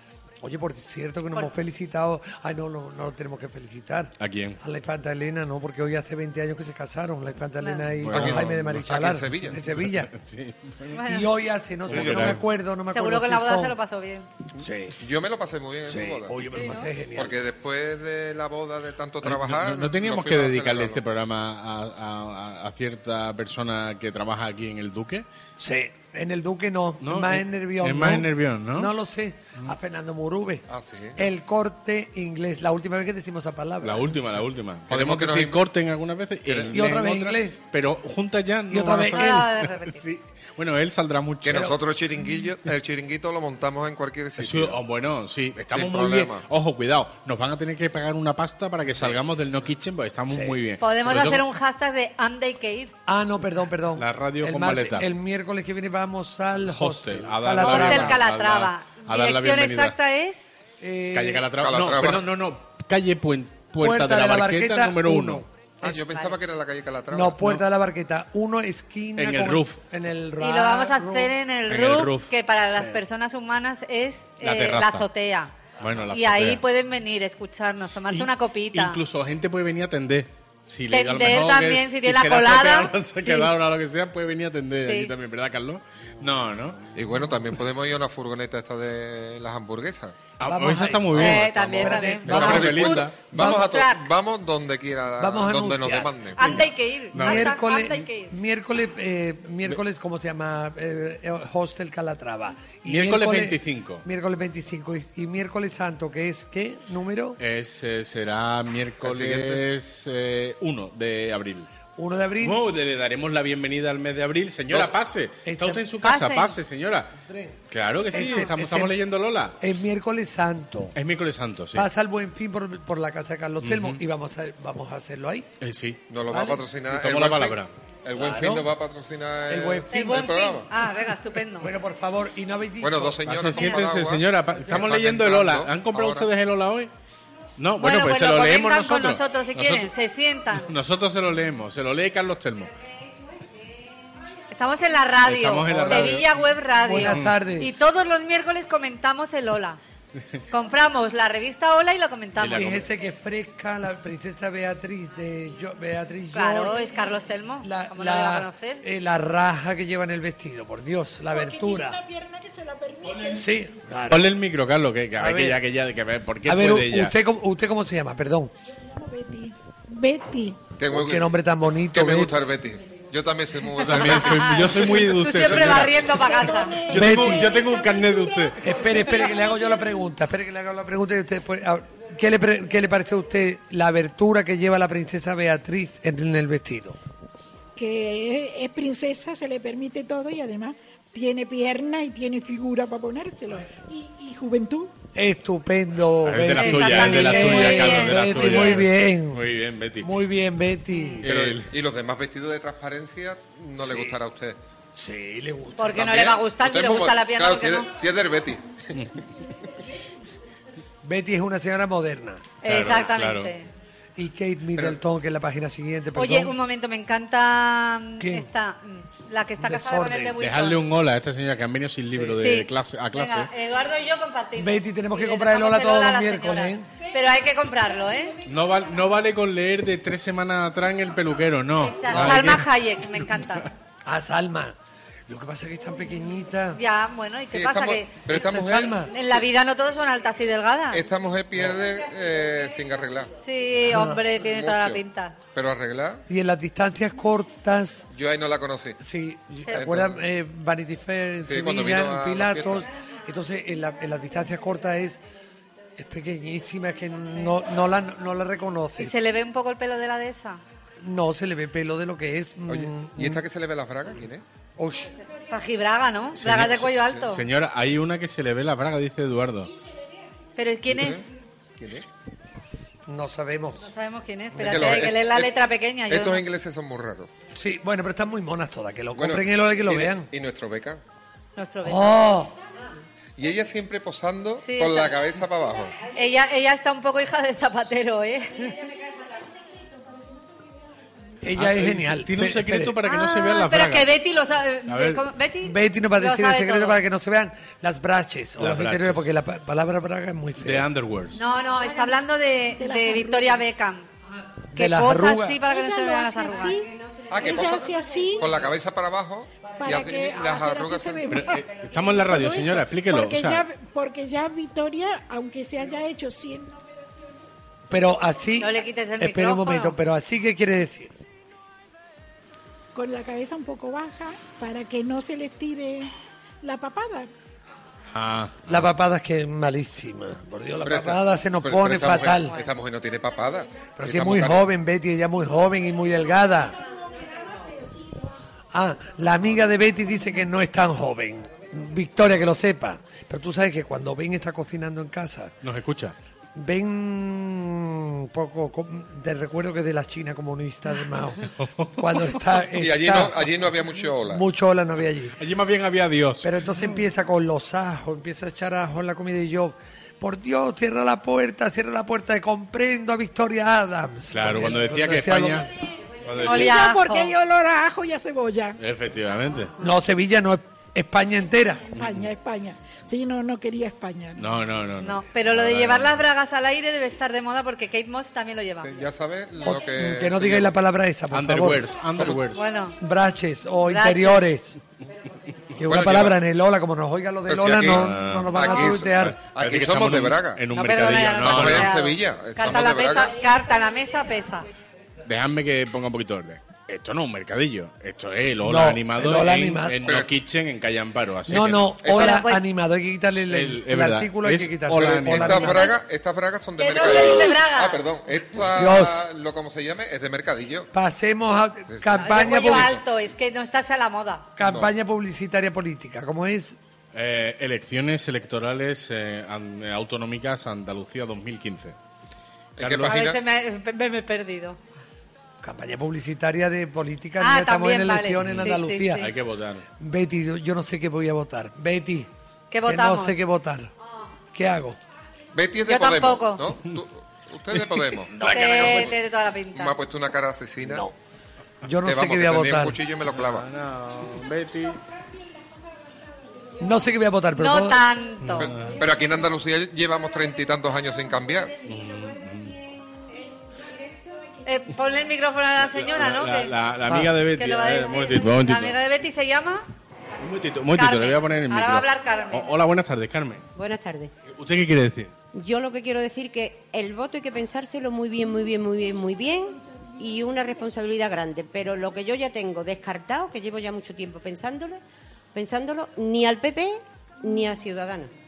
Oye, por cierto que nos hemos felicitado. Ay, no, no, no lo tenemos que felicitar. ¿A quién? A la infanta Elena, no, porque hoy hace 20 años que se casaron, la infanta Elena y Bueno, don aquí- Jaime de aquí en Marichalar. Sevilla. De Sevilla. Sí. Bueno, Y hoy hace, no sé, Sí, no me claro. acuerdo, no me acuerdo. seguro que en la si boda son- se lo pasó bien. Sí, Yo me lo pasé muy bien sí. en mi boda. Oye, pero me pasé genial. Porque después de la boda de tanto No, trabajar... no- no teníamos nos que fuimos a dedicarle este celebrarlo. programa a, a- a- a cierta persona que trabaja aquí en el Duque. Sí, en el Duque no, No, es más eh, en Nervión. es más en Nervión, ¿no? No lo sé, a Fernando Murube. Ah, sí. El corte inglés, la última vez que decimos esa palabra. La última, la última. Queremos Podemos que nos decir in- corten algunas veces y, Queremos- Y otra vez inglés. Pero juntas ya no Y otra van a vez salir. Ah, de repetir. Sí. Bueno, él saldrá mucho. Que nosotros el chiringuillo, el chiringuito lo montamos en cualquier Sí, sitio. oh, bueno, sí, estamos Sin muy problema. bien. Ojo, cuidado, nos van a tener que pagar una pasta para que salgamos del No Kitchen, porque estamos muy bien. Podemos Sobre todo- hacer un hashtag de anda y que ir. Ah, no, perdón, perdón. La radio el con martes- maleta. El miércoles que viene vamos al hostel. hostel. A dar la Calatrava. bienvenida, Hostel a dar- Calatrava. a dar la Dirección bienvenida. exacta es... Eh, Calle Calatrava. No, Calatrava. perdón, no, no. Calle Puen- Puerta Puerta, de la, Barqueta, número uno. Ah, yo pensaba que era la calle Calatrava. No, Puerta de la Barqueta. Uno, esquina. En el con- roof. En el Y lo vamos a hacer En en el el roof, roof. que para las personas humanas es La eh, terraza. la azotea. Bueno, la y azotea. ahí pueden venir, escucharnos, tomarse In- una copita. Incluso gente puede venir a atender. Si le- a lo Tender mejor también, si tiene la se le ha colada, estropeado la sí. saquedad o lo que sea, puede venir a atender Sí. allí también, ¿verdad, Carlos? No, no. Y bueno, también podemos ir a una furgoneta esta de las hamburguesas. Ah, Vamos pues eso ahí. está muy bien. Eh, también, Espérate, también. Vamos Una a- furgoneta. Food- vamos, a food truck. to- vamos donde quiera, Vamos a donde nos anunciar. Ah, demanden. Anda y que ir. hashtag Miércoles, anda y que ir. miércoles, eh, miércoles, ¿cómo se llama? Eh, eh, Hostel Calatrava. Miércoles 25. Miércoles 25. Y, y miércoles santo, que es qué número? Eh, Ese será El miércoles eh, 1 de abril. 1 de abril. Wow, le daremos la bienvenida al mes de abril. Señora, Oh, pase. Está Echa- usted en su casa, Pase. pase, señora. Claro que sí, Ese- estamos, ese- estamos leyendo Lola. Es miércoles santo. Eh, Es miércoles santo, sí. Pasa el buen fin por, por la casa de Carlos Telmo y vamos a, vamos a hacerlo ahí. Eh, sí. Nos lo va a Vale. patrocinar. Te tomo el la Buen Fin. palabra. El buen Claro. fin nos va a patrocinar El Buen Fin. El buen fin. programa. Ah, venga, estupendo. Bueno, por favor, y no habéis dicho. Bueno, dos Pase, señoras. con siéntense, paraguas. señora. Pa- Estamos Están leyendo el entrando Lola. ¿Han comprado ahora. ustedes el Lola hoy? No, bueno, pues se lo comentan leemos nosotros. con nosotros si quieren, Nosotros- se sientan. Nosotros se lo leemos, se lo lee Carlos Telmo. Estamos en la radio, Estamos en la radio. Mm. Sevilla Web Radio. Buenas tardes. Y todos los miércoles comentamos el Hola. Compramos la revista Hola y lo comentamos. Y la- Fíjese que fresca la princesa Beatriz de Yo- Beatriz Claro, York. es Carlos Telmo. La, ¿Cómo la- no lo va a conocer? eh, la raja que lleva en el vestido, por Dios, la abertura. Sí, claro. Ponle el micro, Carlos, que, que a A ver, que ver. ya, que ya, que ver, ¿por qué A ver, puede ya? usted, cómo- ¿usted cómo se llama? Perdón. Betty. Betty. Tengo Qué nombre tan bonito. ¿eh? Que me Betty. gusta el Betty. Yo también soy muy También soy- yo soy muy de Tú usted. Ah. siempre señora. barriendo para casa. yo, tengo, yo tengo un carnet de usted. Espere, espere, que le hago yo la pregunta. Espere que le hago la pregunta y usted después- ah, ¿Qué le, pre- ¿Qué le parece a usted la abertura que lleva la princesa Beatriz en, en el vestido? Que es, es princesa, se le permite todo y además tiene pierna y tiene figura para ponérselo. Y, y juventud. Estupendo. Ah, Es de la Oh, Betty. suya, es de la Muy suya, bien, Carlos, de la Betty, suya. Muy bien. Muy bien, Betty. Muy bien, Betty. Pero, El- Eh, Y los demás vestidos de transparencia no le gustará a usted. Sí, le gusta. Porque no También. le va a gustar si Usted le es muy- gusta la pierna claro, porque si no. es, si es del Betty. Betty es una señora moderna. Claro, Exactamente. claro. Y Kate Middleton, que es la página siguiente, perdón. Oye, un momento, me encanta mm, ¿Quién? esta, mm, la que está casada con el de Desorden. Buitón. Dejarle un hola a esta señora que han venido sin libro de Sí. clase a clase. Venga, eh. Eduardo y yo compartimos. Betty, tenemos Y que le comprar el dejamos Hola todos a los las miércoles, señoras. Pero hay que comprarlo, ¿eh? No, val- no vale con leer de tres semanas atrás en el peluquero, no. Esta, Vale, Salma que- Hayek, me encanta. A Salma. Lo que pasa es que es tan pequeñita. Ya, bueno, ¿y qué Sí, pasa? estamos- Que pero esta Esta es mujer, Salma. en la vida no todos son altas y delgadas. esta mujer pierde eh, sin arreglar. Sí, hombre, tiene toda la Mucho. pinta. Pero arreglar, Y en las distancias cortas, yo ahí no la conocí. sí. ¿Te acuerdas? eh, Vanity Fair en Sí, cuando Sevilla, vino a en la Pilatos. Entonces, en, la- en las distancias cortas es, es pequeñísima, es que no, no, la, no la ¿Y reconoces. se le ve un poco el pelo de la dehesa? No se le ve pelo de lo que es. mm, Oye, ¿y mm, esta que se le ve las bragas? ¿Quién es? osh. Fajibraga, ¿no? Bragas de cuello alto. Señora, hay una que se le ve la braga, dice Eduardo. Pero ¿quién es? ¿Quién es? No No sabemos. sabemos quién es. Es Espérate, los- hay que leer la es- letra pequeña. yo Estos no- ingleses son muy raros. Sí, bueno, pero están muy monas todas. Que lo Bueno, compren el hora que lo y- vean. Y nuestro beca. Nuestro beso. ¡Oh! Y ella siempre posando Sí, con la está- cabeza para abajo. Ella, ella está un poco hija de zapatero, ¿eh? Ella Ah, es eh, genial. Tiene un Pe- secreto espere. para que no se Ah, vean las Pero bragas. que Betty lo sabe. A ver. ¿cómo? Betty, Betty nos va a lo decir el sabe secreto todo. para que no se vean las braches o Las los interiores, braches. porque la pa- palabra braga es muy De fea. Underworlds. No, no, está hablando de, De las de Victoria arrugas. Beckham. De Que las posa arrugas. así para que no Ella se lo vean las hace arrugas. así, Ah, que ella posa- hace así Con la cabeza para abajo y para así que las hacer así arrugas. se ve Pero, más. eh, estamos en la radio, Todo señora, esto, explíquelo, Porque, o sea. ya, porque ya Victoria, aunque se haya hecho 100 Pero así. No le quites el Espera un micrófono. momento, pero así, ¿qué quiere decir? con la cabeza un poco baja, para que no se les tire la papada. Ah, La papada es que es malísima. Por Dios, la Pero esta- papada se nos pero- pone pero esta mujer- fatal. esta mujer no tiene papada. Pero si Esta es muy mujer- joven, Betty, ella es muy joven y muy delgada. Ah, la amiga de Betty dice que no es tan joven. Victoria, que lo sepa. Pero tú sabes que cuando Ben está cocinando en casa, nos escucha. Ben, un poco, com- te recuerdo que es de la China comunista de Mao. Cuando está, Y allí está- no, allí no había mucho ola. mucho hola no había allí. Allí más bien había Dios. Pero entonces empieza con los ajos, empieza a echar ajos en la comida y yo, por Dios, cierra la puerta, cierra la puerta, comprendo a Victoria Adams. claro, cuando decía También, que lo- España... cuando decía- Y Olía no ajo. porque hay olor a ajo y a cebolla. Efectivamente. No, Sevilla no es España entera. España, España. Sí, no, no quería España. ¿no? No, no, no. No, pero lo de llevar las bragas al aire debe estar de moda porque Kate Moss también lo lleva. Sí, Eh, Ya sabes O- lo que, que. no digáis la palabra esa, por Underwears, underwears. Bueno, favor. Braches o Braches. interiores. Que una Bueno, palabra lleva- en el Lola, como nos oiga lo de Pero si Lola, aquí- no, no nos van a aquí- tuitear. Parece que somos estamos de en un- Braga. En un no, perdona, mercadillo. ya No, nos no, hemos Estamos en no. quedado. Sevilla, Carta a estamos la de mesa, bragas. carta a la mesa pesa. Dejadme que ponga un poquito de orden. Esto no es un mercadillo. Esto es el Hola No, Animado el Hola en, animado. en Pero- No Kitchen, en Calle Amparo. Así No, que- no, Pero hola pues- animado, hay que quitarle el, El- es el verdad, artículo, hay es que quitarle hola el animado. hola Estas animado. bragas, estas bragas son de Que no se dice mercadillo. braga. Ah, perdón. Esta, Dios. lo como se llame, es de mercadillo. Pasemos a El campaña, cuello publici- alto, es que no estás a la moda. campaña publicitaria política, como es Eh, elecciones electorales eh, an- autonómicas Andalucía 2015. ¿En qué Carlos- A ver, página? se me, me- me he perdido. campaña publicitaria de política, Ah, ya estamos también, en vale. elección en Sí, sí, Andalucía. sí. Hay que votar. Betty, yo, yo no sé qué voy a votar. Betty, ¿Qué que no votamos? Ah. sé qué votar. ¿Qué hago? Betty es de Yo Podemos. tampoco. ¿no? Tú- usted es de Podemos. Te- Eh, Tiene toda la pinta. Me ha puesto una cara asesina. No. Yo no sé qué voy a un votar. cuchillo y me lo clava. Betty. No sé qué voy a votar, pero No todo- tanto. Pero, pero aquí en Andalucía llevamos treinta y tantos años sin cambiar. Eh, ponle el micrófono a la señora, La, ¿no? la- Que- la- la amiga Ah. de que Betty. lo va a a ver, decir. un momentito, un momentito. La amiga de Betty se llama. Un momentito, un momentito, le voy a poner el Carmen. micro. Ahora va a hablar Carmen. O- hola, buenas tardes, Carmen. Buenas tardes. ¿Usted qué quiere decir? Yo lo que quiero decir que el voto hay que pensárselo muy bien, muy bien, muy bien, muy bien y una responsabilidad grande. Pero lo que yo ya tengo descartado, que llevo ya mucho tiempo pensándolo, pensándolo ni al PP ni a Ciudadanos.